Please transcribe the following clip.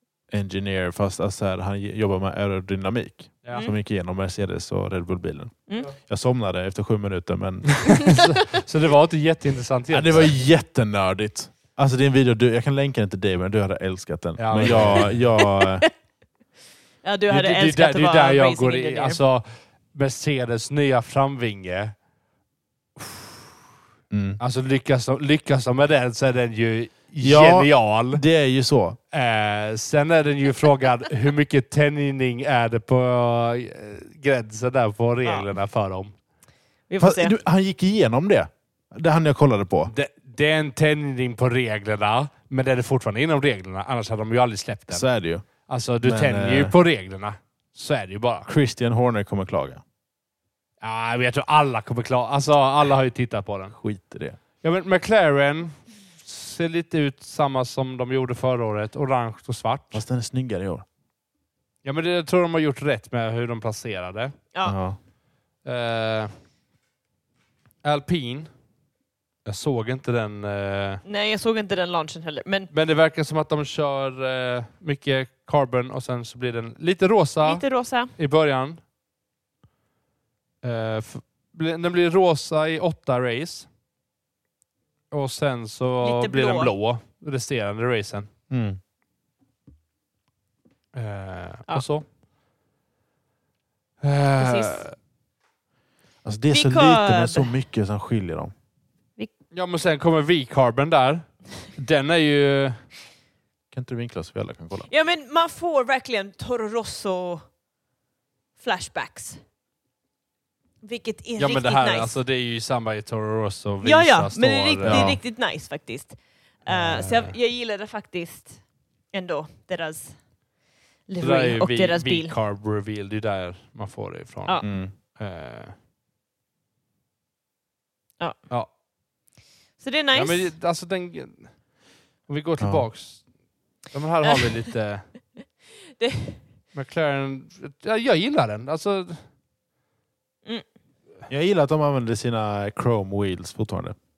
engineer fast alltså, här, han jobbar med aerodynamik. ja. Mm. Som gick igenom Mercedes och Red Bull-bilen. Mm. Jag somnade efter sju minuter men Så det var inte jätteintressant Ja, det var jättenördigt. Alltså det är en video, du, jag kan länka den till dig, men du hade älskat den. Ja, men men- jag, jag, Ja, du hade det, det, älskat det, att det är vara där jag racing går i. engineer. Alltså, Mercedes nya framvinge. mm. Alltså lyckas de, lyckas de med den så är den ju Ja. genial. Det är ju så. Eh, sen är den ju frågan hur mycket tänjning är det på eh, gränsen där på reglerna för dem. Vi får Fast, se. du, han gick igenom det. Det han jag kollade på. Det, det är en tänjning på reglerna, men det är det fortfarande inom reglerna. Annars hade de ju aldrig släppt den. Så är det ju. alltså, du men, tänjer ju eh, på reglerna. Så är det ju bara. Christian Horner kommer klaga. Ja, men jag tror alla kommer klara... Alltså, alla har ju tittat på den. Skit i det. Ja, men McLaren ser lite ut samma som de gjorde förra året. Orange och svart. Fast den är snyggare i år. Ja, men det, jag tror de har gjort rätt med hur de placerade. Ja. Eh, Alpin. Jag såg inte den... eh, Nej, jag såg inte den launchen heller. Men men det verkar som att de kör eh, mycket carbon och sen så blir den lite rosa lite rosa. i början. Eh, f- bli- den blir rosa i åtta race. Och sen så Lite blir blå. den blå resterande racen. Mm. Eh, Ja. Och så. Eh, Precis. Alltså, det är så Because- lite men så mycket som skiljer dem. Ja, men sen kommer V-carbon där. Den är ju... Kan inte du vinkla så vi alla kan kolla? Ja, men man får verkligen Toro Rosso flashbacks. Vilket är ja, riktigt men det här, nice. alltså, det är ju i samband med Toro Rosso. ja, ja, visas men det är, då, riktigt, eh, det är ja. riktigt nice faktiskt. Eh, så jag, jag gillade faktiskt ändå deras livery och deras bil. V-carb reveal, det är där man får det ifrån. Ja. Mm. Eh, Så det är nice. Ja, men det- alltså den, om vi går tillbaks. Ja. men här har vi lite... Det- McLaren, ja, jag gillar den. Alltså, Jag gillar att de använder sina chrome wheels fortfarande.